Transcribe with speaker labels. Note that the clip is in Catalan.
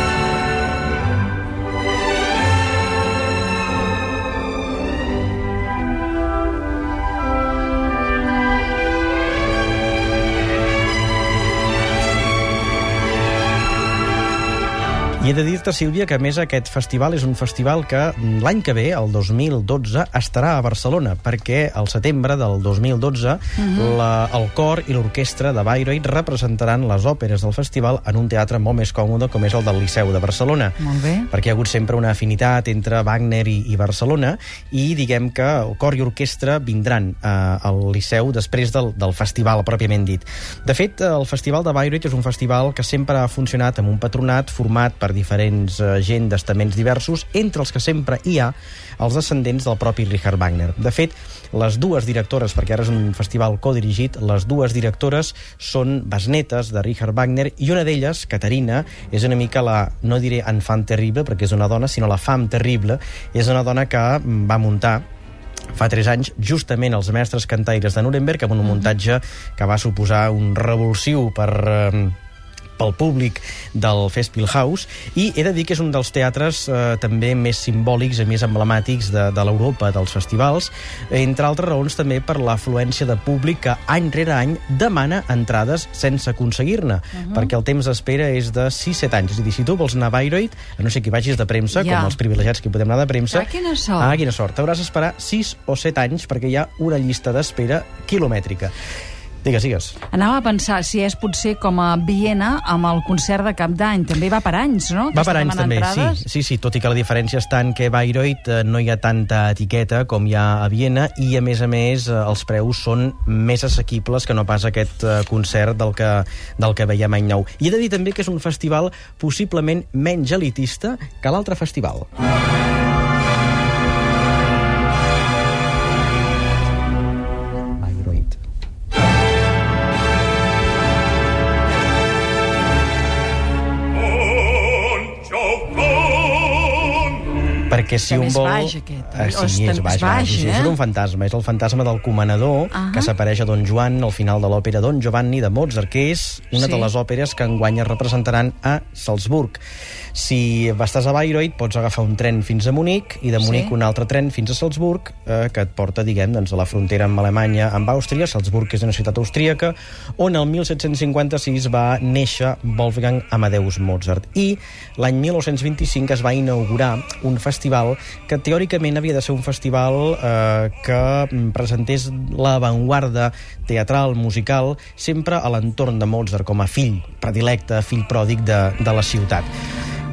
Speaker 1: I he de dir-te, Sílvia, que a més aquest festival és un festival que mm, l'any que ve, el 2012, estarà a Barcelona, perquè al setembre del 2012 la, el cor i l'orquestra de Bayreuth representaran les òperes del festival en un teatre molt més còmode com és el del Liceu de Barcelona.
Speaker 2: Molt bé.
Speaker 1: Perquè hi ha hagut sempre una afinitat entre Wagner i, i Barcelona i diguem que el cor i orquestra vindran eh, al Liceu després del, del festival pròpiament dit. De fet, el Festival de Bayreuth és un festival que sempre ha funcionat amb un patronat format per diferents eh, gent d'estaments diversos, entre els que sempre hi ha els descendents del propi Richard Wagner. De fet, les dues directores, perquè ara és un festival codirigit, les dues directores són besnetes de Richard Wagner i una d'elles, Caterina, és una mica la, no diré enfant terrible, perquè és una dona, sinó la fam terrible, és una dona que mm, va muntar fa 3 anys, justament els mestres cantaires de Nuremberg, amb un muntatge que va suposar un revulsiu per... Eh, pel públic del Festspielhaus i he de dir que és un dels teatres eh, també més simbòlics i més emblemàtics de, de l'Europa dels festivals, entre altres raons també per l'afluència de públic que any rere any demana entrades sense aconseguir-ne, uh -huh. perquè el temps d'espera és de 6-7 anys. És a dir, si tu vols anar a Bayreuth, a no sé que vagis de premsa,
Speaker 2: Ja.
Speaker 1: com els privilegiats que podem anar de premsa...
Speaker 2: Ah, quina sort.
Speaker 1: Ah, quina sort. T'hauràs d'esperar 6 o 7 anys perquè hi ha una llista d'espera quilomètrica. Digues, digues.
Speaker 2: Anava a pensar si és potser com a Viena amb el concert de cap d'any. També va per anys, no?
Speaker 1: Va per anys també,
Speaker 2: entrades?
Speaker 1: sí, sí, sí, tot i que la diferència està en que a Bayreuth no hi ha tanta etiqueta com hi ha a Viena i a més a més eh, els preus són més assequibles que no pas aquest eh, concert del que, del que veiem any nou. I he de dir també que és un festival possiblement menys elitista que l'altre festival. Bayreuth. Perquè si un vol...
Speaker 2: baix, aquest,
Speaker 1: Ah, sí,
Speaker 2: O és
Speaker 1: baix,
Speaker 2: és baix, eh?
Speaker 1: és un fantasma, és el fantasma del comanador
Speaker 2: Ah.
Speaker 1: que s'apareix a Don Joan al final de l'òpera Don Giovanni de Mozart, que és una
Speaker 2: Sí.
Speaker 1: de les òperes que enguany es representaran a Salzburg. Si estàs a Bayreuth, pots agafar un tren fins a Munic i de Munic
Speaker 2: Sí.
Speaker 1: un altre tren fins a Salzburg, eh, que et porta, diguem, doncs, a la frontera amb Alemanya, amb Àustria. Salzburg és una ciutat austríaca, on el 1756 va néixer Wolfgang Amadeus Mozart. I l'any 1925 es va inaugurar un festival que teòricament havia de ser un festival eh, que mm, presentés l'avantguarda teatral, musical, sempre a l'entorn de Mozart com a fill predilecte, fill pròdig de, de la ciutat.